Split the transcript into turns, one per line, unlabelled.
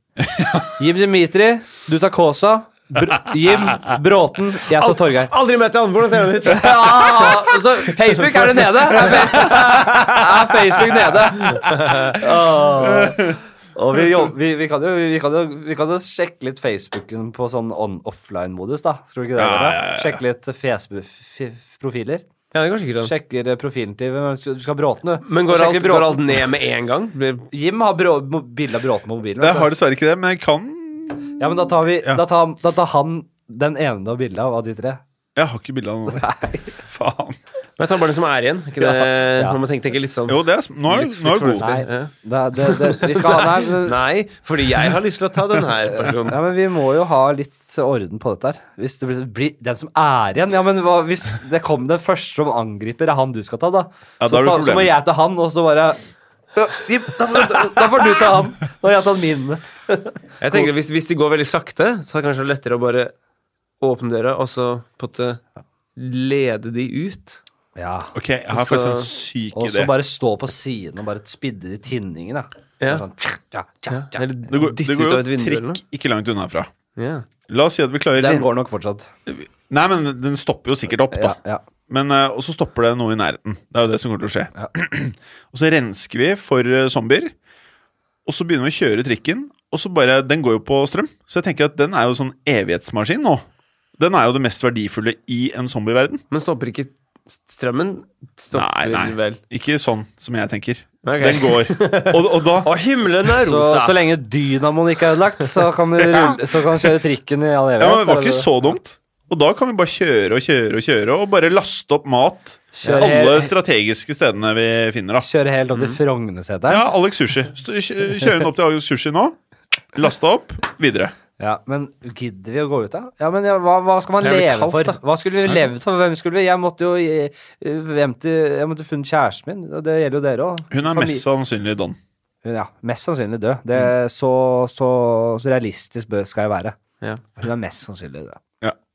Jim Dimitri, du tar Kaasa. Br Jim Bråten, jeg tar Torgeir.
Aldri møtt han! Hvordan ser han ut?
Ja, så Facebook er det nede! Er Fe- Er Facebook nede? Åh. Og vi, jobb- vi, vi, kan jo, vi, kan jo, vi kan jo sjekke litt Facebooken på sånn on-offline-modus, da. Tror du ikke det?
Ja,
dere?
ja, ja, ja.
Sjekke litt Facebook-profiler.
Ja, det er kanskje ikke sånn.
Sjekker eh, profilen til hvem du skal- du skal ha Bråten, du.
Men
Så
går
sjekker
alt,
Bråten.
går alt ned med en gang? Blir,
Jim har brå, mo- bilde av Bråten på mobilen.
Jeg
vet du.
har dessverre ikke det, men jeg kan
Ja, men da tar, vi,
Ja.
da, tar, da tar han den ene av bildet av, av de tre.
Jeg har ikke bilde av noen. Faen.
men jeg tar bare det som er igjen. Ikke det,
ja.
Man må tenke, tenke litt sånn
Jo, det er, sm- nå er,
litt
nå
litt
er du god.
fornuftig.
Nei.
Ja.
Det, det, det, vi skal ha den her.
Nei, fordi jeg har lyst til å ta den her personen.
Ja, men vi må jo ha litt eh, orden på dette her. Hvis det blir, blir den som er igjen Ja, men hva, hvis det kom den første som angriper, er han du skal ta, da. så,
Ja, da er det
ta,
et
så må
problem.
jeg ta han, og så bare «Øh, Jim, da får, da får du ta han. Nå har jeg tatt min.
Jeg tenker Hvis, hvis de går veldig sakte, så er det kanskje lettere å bare åpne døra og så på en måte lede de ut.
Ja.
Ok, jeg har faktisk en syk
Og så
idé.
bare stå på siden og bare spidde de tinningene.
Ja.
Sånn, tja, tja, tja.
Eller
Det går, det
dytte ut
går
av
jo
et vindu eller noe.
trikk ikke langt unna herfra.
Ja.
La oss si at vi klarer
Den går nok fortsatt.
Nei, men den stopper jo sikkert opp, da.
Ja, ja.
Men, eh, og så stopper det noe i nærheten. Det er jo det som kommer til å skje. og så rensker vi for eh, zombier. Og så begynner vi å kjøre trikken. Og så bare, Den går jo på strøm, så jeg tenker at den er jo sånn evighetsmaskin nå. Den er jo det mest verdifulle i en zombieverden.
Men stopper ikke strømmen? Stopper
Nei, nei.
vel
Ikke sånn som jeg tenker.
Ok.
Den går. Og, og da
Og himmelen er
Så,
rosa!
så lenge dynamoen ikke er ødelagt, så kan du, rulle, så kan du kjøre trikken i all evighet.
Ja, men Det var
eller
ikke så dumt. Og da kan vi bare kjøre og kjøre og kjøre, og bare laste opp mat
Kjøre
alle
helt-
strategiske stedene vi finner. da.
Kjøre helt opp til Frogneseteren.
Mm. Ja, Alex Sushi. St- kjø- Kjøre den opp til Alex Sushi nå. Laste opp, videre.
Ja, men gidder vi å gå ut, da? Ja, men ja, hva, hva skal man
Det er
leve
veldig kaldt,
for?
da.
Hva skulle vi levd for? Hvem skulle vi? Jeg måtte jo eh, hjem til Jeg måtte funnet kjæresten min, og det gjelder jo dere òg.
Hun er mest Mm. sannsynlig Don.
Hun ja, mest sannsynlig død. Det er så, så, så realistisk bø- skal jeg være.
Ja.
Hun er mest sannsynlig død.
Ja.